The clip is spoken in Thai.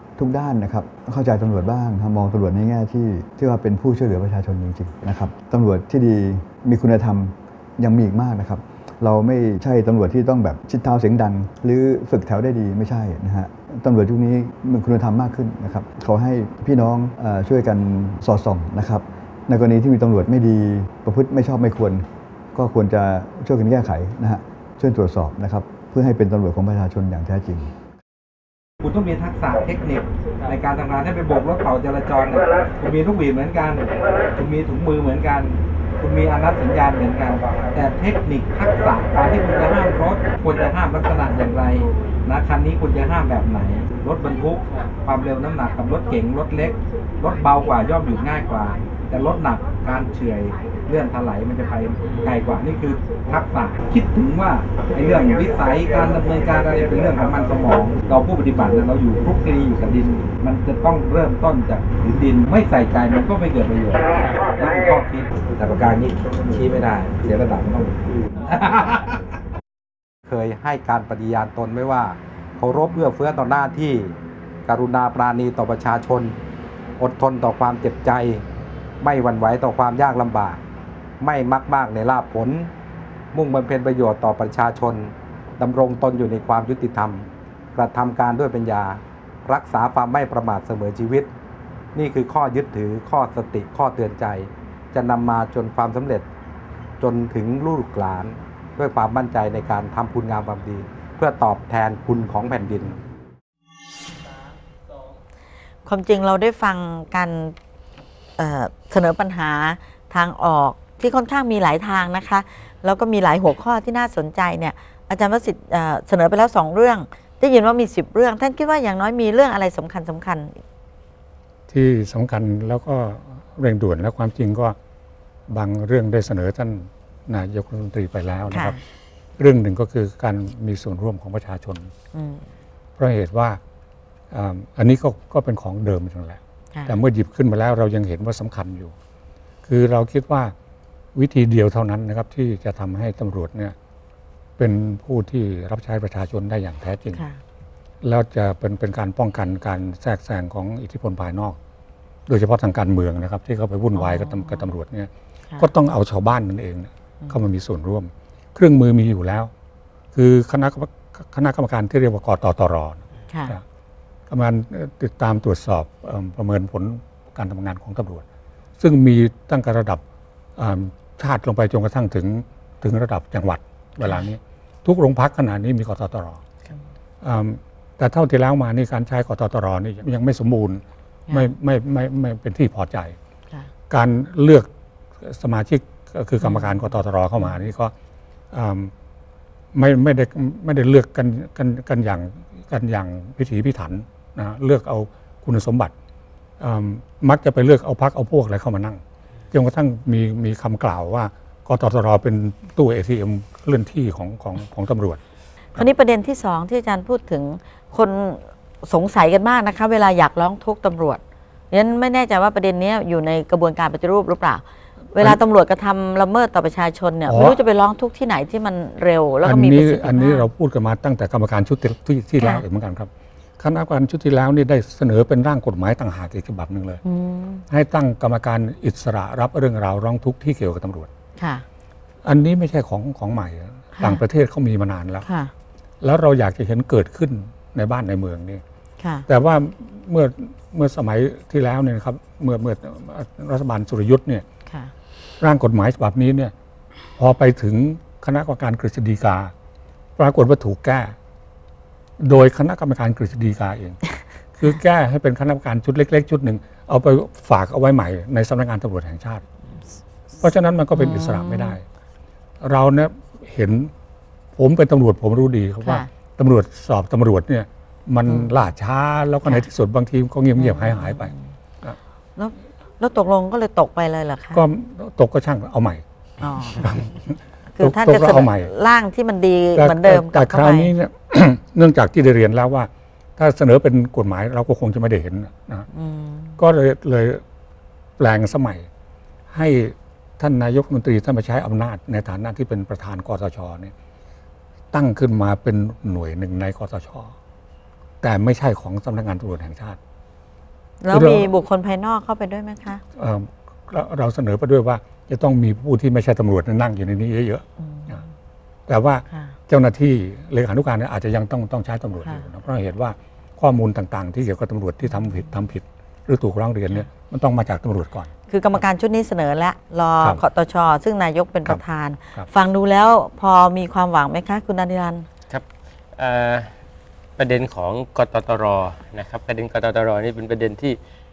ทุกด้านนะครับ เข้าใจตำรวจบ้างมองตำรวจในแง่ที่ที่ว่าเป็นผู้ช่วยเหลือประชาชนจริงๆนะครับตำรวจที่ดีมีคุณธรรมยังมีอีกมากนะครับ เราไม่ใช่ตำรวจที่ต้องแบบชิดเท้าเสียงดัง หรือฝึกแถวได้ดีไม่ใช่นะฮะตำรวจยุคนี้มีคุณธรรมมากขึ้นนะครับขอให้พี่น้องอช่วยกันสอดส่องนะครับในกรณีที่มีตำรวจไม่ดีประพฤติไม่ชอบไม่ควร ก็ควรจะช่วยกันแก้ไขนะฮะช่วยตรวจสอบนะครับเพื่อให้เป็นตำรวจของประชาชนอย่างแท้จริงคุณต้องมีทักษะเทคนิคในการทำงานให้ไปโบกรถเป่าจราจรนะคุณมีลูกหวีดเหมือนกัน คุณมีถุงมือเหมือนกัน คุณมีอนัตสัญญาณเหมือนกัน แต่เทคนิคทักษะการที่คุณจะห้ามรถควรจะห้ามลักษณะอย่างไรนะคันนี้คุณจะห้ามแบบไหน รถบรรทุกความเร็วน้ำหนักกับรถเก๋งรถเล็ก รถเบากว่าย่อมหยุดง่ายกว่า แต่รถหนักการเฉื่อยเลื่อนถลายมันจะไปไกลกว่านี่คือทักษะคิดถึงว่าไอ้เรื่องวิสัยการดำเนินการอะไรเป็นเรื่องของมันสมอง เราผู้ปฏิบัติเนี่ยเราอยู่คลุกคลีอยู่กับดิน มันจะต้องเริ่มต้นจากดินไม่ใส่ใจมันก็ไม่เกิดประโยชน์ ข้อคิดแต่ประการนี้ชี้ไม่ได้เสียระดับมันต้อง เคยให้การปฏิญาณตนไว้ว่าเคารพเอื้อเฟื้อต่อหน้าที่ กรุณาปราณีต่อประชาชน อดทนต่อความเจ็บใจ ไม่หวั่นไหวต่อความยากลำบาก ไม่มักมากในลาภผล มุ่งบำเพ็ญประโยชน์ต่อประชาชนดำรงตนอยู่ในความยุติธรรม กระทำการด้วยปัญญา รักษาความไม่ประมาทเสมอชีวิต นี่คือข้อยึดถือข้อสติข้อเตือนใจ จะนำมาจนความสำเร็จจนถึงลูกหลาน ด้วยความมั่นใจในการทำคุณงามความดี เพื่อตอบแทนคุณของแผ่นดิน ความจริงเราได้ฟังการเอ่อเสนอปัญหาทางออกที่ค่อนข้างมีหลายทางนะคะ แล้วก็มีหลายหัวข้อที่น่าสนใจเนี่ยอาจารย์วสิทธิ์เอ่อเสนอไปแล้วสองเรื่อง ได้ยินว่ามีสิบเรื่อง ท่านคิดว่าอย่างน้อยมีเรื่องอะไรสำคัญสำคัญที่สำคัญแล้วก็เร่งด่วนและความจริงก็ บางเรื่องได้เสนอท่านนายกรัฐมนตรีไปแล้วนะครับ เรื่องหนึ่งก็คือการมีส่วนร่วมของประชาชนอืมเพราะเหตุว่าอ่าอันนี้ก็ก็เป็นของเดิมอยู่นั่นแหละค่ะแต่เมื่อหยิบขึ้นมาแล้วเรายังเห็นว่าสำคัญอยู่ คือเราคิดว่าวิธีเดียวเท่านั้นนะครับ ที่จะทำให้ตำรวจเนี่ยเป็นผู้ที่รับใช้ประชาชนได้อย่างแท้จริงค่ะแล้วจะเป็นเป็นการป้องกันการแทรกแซงของอิทธิพลภายนอก โดยเฉพาะทางการเมืองนะครับ ที่เขาไปวุ่นวายกับตำกับตำรวจเนี่ยค่ะ ก็ต้องเอาชาวบ้านนั่นเองเนี่ยเข้ามามีส่วนร่วม เครื่องมือมีอยู่แล้ว คือคณะกรรมคณะกรรมการที่เรียกว่ากตตรค่ะกรรมการติดตามตรวจสอบเอิ่มประเมินผลการทำงานของตำรวจ ซึ่งมีตั้งแต่ระดับอ่าชาติลงไปจนกระทั่งถึงถึงระดับจังหวัดเวลานี้ ทุกโรงพักขนาดนี้มีกตตรครับอ่าแต่เท่าที่แล้วมานี่การใช้กตตรนี่ยังไม่สมบูรณ์ไม่ไม่ไม่ไม่เป็นที่พอใจค่ะการเลือก สมาชิกก็คือกรรมการกตตรเข้ามานี่ก็อ่าไม่ไม่ได้ไม่ได้เลือกกันกันกันอย่างกันอย่างพิถีพิถันนะเลือกเอาคุณสมบัติมักจะไปเลือกเอาพักเอาพวกอะไรเข้ามานั่งจนกระทั่งมีมีคำกล่าวว่ากตตรเป็นตู้เอทีเอ็มเคลื่อนที่ของของของตำรวจคราวนี้ประเด็นที่สองที่อาจารย์พูดถึงคนสงสัยกันมากนะคะ เวลาอยากร้องทุกข์ตำรวจนั้นไม่แน่ใจว่าประเด็นนี้อยู่ในกระบวนการปฏิรูปหรือเปล่า เวลาตำรวจกระทำละเมิดต่อประชาชนเนี่ยอ๋อ ไม่รู้จะไปร้องทุกข์ที่ไหนที่มันเร็ว แล้วอัก็มีปนี้ระสิทธิภาพ อันนี้เราพูดกันมาตั้งแต่กรรมการชุดที่ที่ที่แล้วค่ะเหมือนกันครับ คณะกรรมการชุดที่แล้วนี่ได้เสนอเป็นร่างกฎหมายต่างหากอีกฉบับหนึ่งเลย อืมให้ตั้งกรรมการอิสระรับเรื่องราวร้องทุกข์ที่เกี่ยวกับตำรวจ ค่ะ อันนี้ไม่ใช่ของของใหม่นะค่ะ ต่างประเทศเขามีมานานแล้ว ค่ะแล้วเราอยากจะเห็นเกิดขึ้นในบ้านในเมืองนี่ ค่ะ แต่ว่าเมื่อเมื่อสมัยที่แล้วเนี่ยนะครับเมื่อเมื่อรัฐบาลสุรยุทธ์เนี่ยค่ะ ร่างกฎหมายฉบับนี้เนี่ยพอไปถึงคณะกรรมการกฤษฎีกา ปรากฏว่าถูกแก้ โดยคณะกรรมการกฤษฎีกาเอง คือแก้ให้เป็นคณะกรรมการชุดเล็ก ๆ ชุดหนึ่งเอาไปฝากเอาไว้ใหม่ในสำนักงานตำรวจแห่งชาติ เพราะฉะนั้นมันก็เป็นอิสระไม่ได้ เราเนี่ยเห็นผมเป็นตำรวจผมรู้ดีครับว่าค่ะตำรวจสอบตำรวจเนี่ยมันล่าช้าแล้วก็ในค่ะที่สุดบางทีก็เงียบๆหายหายๆไปแล้ว แล้วตกลงก็เลยตกไปเลยเหรอคะก็ตกก็ช่างเอาใหม่อ๋อคือท่านตกจะก็เสนเอาอใหม่ร่างที่มันดีแต่เหมือนเดิมกแต่ลับคเข้าราวไปนี้เนี่ยเนื่องจากที่ได้เรียนแล้วว่า ถ้าเสนอเป็นกฎหมายเราก็คงจะไม่ได้เห็นนะอืมก็เลยเลยแปลงสมัย ให้ท่านนายกรัฐมนตรีท่านมาใช้อำนาจในฐานะที่เป็นประธานกสชเนี่ยตั้งขึ้นมาเป็นหน่วยหนึ่งในกสชแต่ไม่ใช่ของสำนักงานตำรวจแห่งชาติ แล้วคือเรามีมีบุคคลภายนอกเข้าไปด้วยไหมคะเอ่อเราเราเสนอไปด้วยว่าจะต้องมีผู้ที่ไม่ใช่ตำรวจนั่งอยู่ในนี้เยอะอืมๆแต่ว่าค่ะเจ้าหน้าที่เลขานุการเนี่ยอาจจะยังต้องต้องใช้ตำรวจอยู่ค่ะนะเพราะเหตุว่าข้อมูลต่างๆ ที่เกี่ยวกับตำรวจที่ทำผิดทำผิด หรือถูกร้องเรียนเนี่ยมันต้องมาจากตำรวจก่อน คือกรรมการชุดนี้เสนอแล้วรอครับคอตช ซึ่งนายกเป็นคปรับระธานครับฟังดูแล้วพอมีความหวังไหมคะ คุณนันทิรันดร์ครับเอ่อ ประเด็นของกตตรนะครับประเด็นกตตรนี่เป็นประเด็นที่